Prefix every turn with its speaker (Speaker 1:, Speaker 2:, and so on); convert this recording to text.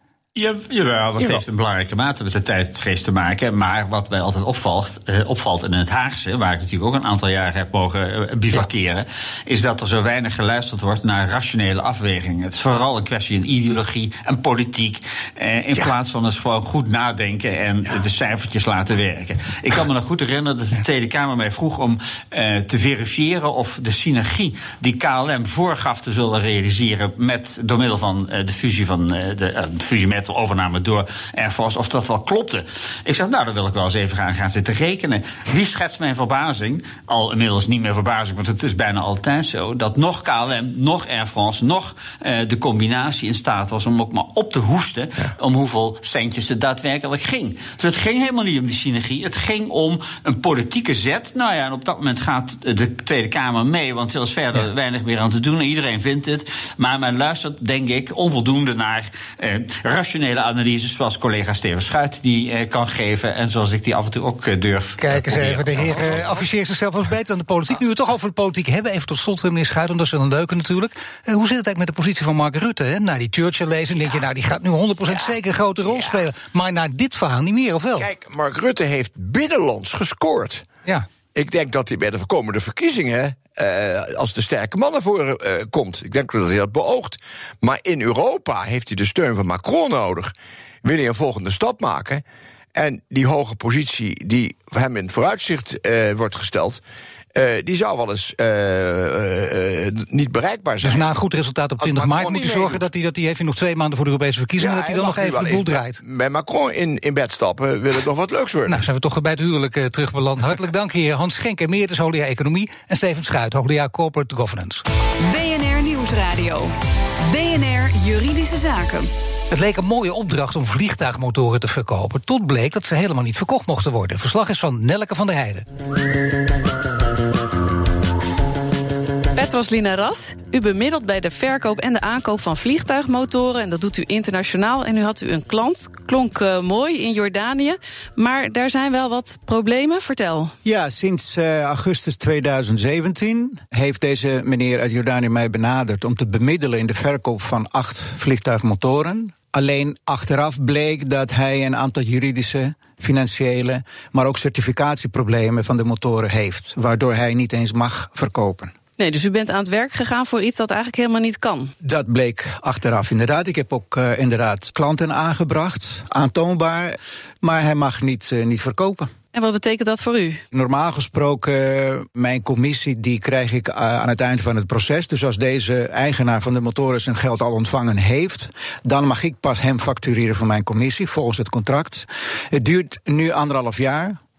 Speaker 1: Ja, jawel, dat heeft een belangrijke mate met de tijdgeest te maken. Maar wat mij altijd opvalt, eh, opvalt in het Haagse, waar ik natuurlijk ook een aantal jaren heb mogen eh, bivakeren, is dat er zo weinig geluisterd wordt naar rationele afwegingen. Het is vooral een kwestie van ideologie en politiek. Eh, in plaats van eens gewoon goed nadenken en de cijfertjes laten werken. Ik kan me nog goed herinneren dat de Tweede Kamer mij vroeg om eh, te verifiëren of de synergie die KLM voorgaf te zullen realiseren met, door middel van eh, de fusie van eh, de fusie met de overname door Air Force, of dat wel klopte. Ik zeg, nou, dan wil ik wel eens even gaan, gaan zitten rekenen. Wie schetst mijn verbazing, al inmiddels niet meer verbazing, want het is bijna altijd zo, dat nog KLM, nog Air France, nog uh, de combinatie in staat was om ook maar op te hoesten om hoeveel centjes het daadwerkelijk ging. Dus het ging helemaal niet om die synergie, het ging om een politieke zet. Nou ja, en op dat moment gaat de Tweede Kamer mee, want er is verder weinig meer aan te doen. Iedereen vindt het. Maar men luistert, denk ik, onvoldoende naar uh, rationele analyses zoals collega Steven Schuit die eh, kan geven. En zoals ik die af en toe ook eh, durf.
Speaker 2: Kijk eens even, de heer uh, afficheert zichzelf als beter dan de politiek. Nu we het toch over de politiek hebben, even tot slot, meneer Schuit, want dat is wel een leuke natuurlijk. hoe zit het eigenlijk met de positie van Mark Rutte? Hè? Nou, die Churchill lezen, denk je, nou, die gaat nu 100% zeker een grote rol spelen. Maar naar dit verhaal niet meer, of wel?
Speaker 3: Kijk, Mark Rutte heeft binnenlands gescoord.
Speaker 2: Ja.
Speaker 3: Ik denk dat hij bij de komende verkiezingen uh, als de sterke man naar uh, komt. Ik denk dat hij dat beoogt. Maar in Europa heeft hij de steun van Macron nodig. Wil hij een volgende stap maken? En die hoge positie die hem in vooruitzicht uh, wordt gesteld. Uh, die zou wel eens uh, uh, niet bereikbaar zijn.
Speaker 2: Dus na een goed resultaat op 20 maart moet hij zorgen dat hij, dat hij even nog twee maanden voor de Europese verkiezingen... Ja, dat hij dan nog even de boel draait.
Speaker 3: Met Macron in, in bed stappen wil het nog wat leuks worden.
Speaker 2: Nou, zijn we toch bij het huwelijk terugbeland. Hartelijk dank, heer Hans Schenk, emeritus hoogleraar Economie... en Steven Schuit, hoogleraar Corporate Governance.
Speaker 4: BNR Nieuws. Nieuwsradio. BNR Juridische Zaken.
Speaker 2: Het leek een mooie opdracht om vliegtuigmotoren te verkopen. Tot bleek dat ze helemaal niet verkocht mochten worden. Verslag is van Nelke van der Heijden.
Speaker 5: Petros Ras, u bemiddelt bij de verkoop en de aankoop van vliegtuigmotoren. En dat doet u internationaal. En nu had u een klant, klonk uh, mooi in Jordanië. Maar daar zijn wel wat problemen. Vertel.
Speaker 6: Ja, sinds uh, augustus 2017 heeft deze meneer uit Jordanië mij benaderd om te bemiddelen in de verkoop van acht vliegtuigmotoren. Alleen achteraf bleek dat hij een aantal juridische, financiële, maar ook certificatieproblemen van de motoren heeft, waardoor hij niet eens mag verkopen.
Speaker 5: Nee, dus u bent aan het werk gegaan voor iets dat eigenlijk helemaal niet kan.
Speaker 6: Dat bleek achteraf inderdaad. Ik heb ook uh, inderdaad klanten aangebracht, aantoonbaar. Maar hij mag niet, uh, niet verkopen.
Speaker 5: En wat betekent dat voor u?
Speaker 6: Normaal gesproken, mijn commissie die krijg ik aan het eind van het proces. Dus als deze eigenaar van de motoren zijn geld al ontvangen heeft, dan mag ik pas hem factureren voor mijn commissie volgens het contract. Het duurt nu anderhalf jaar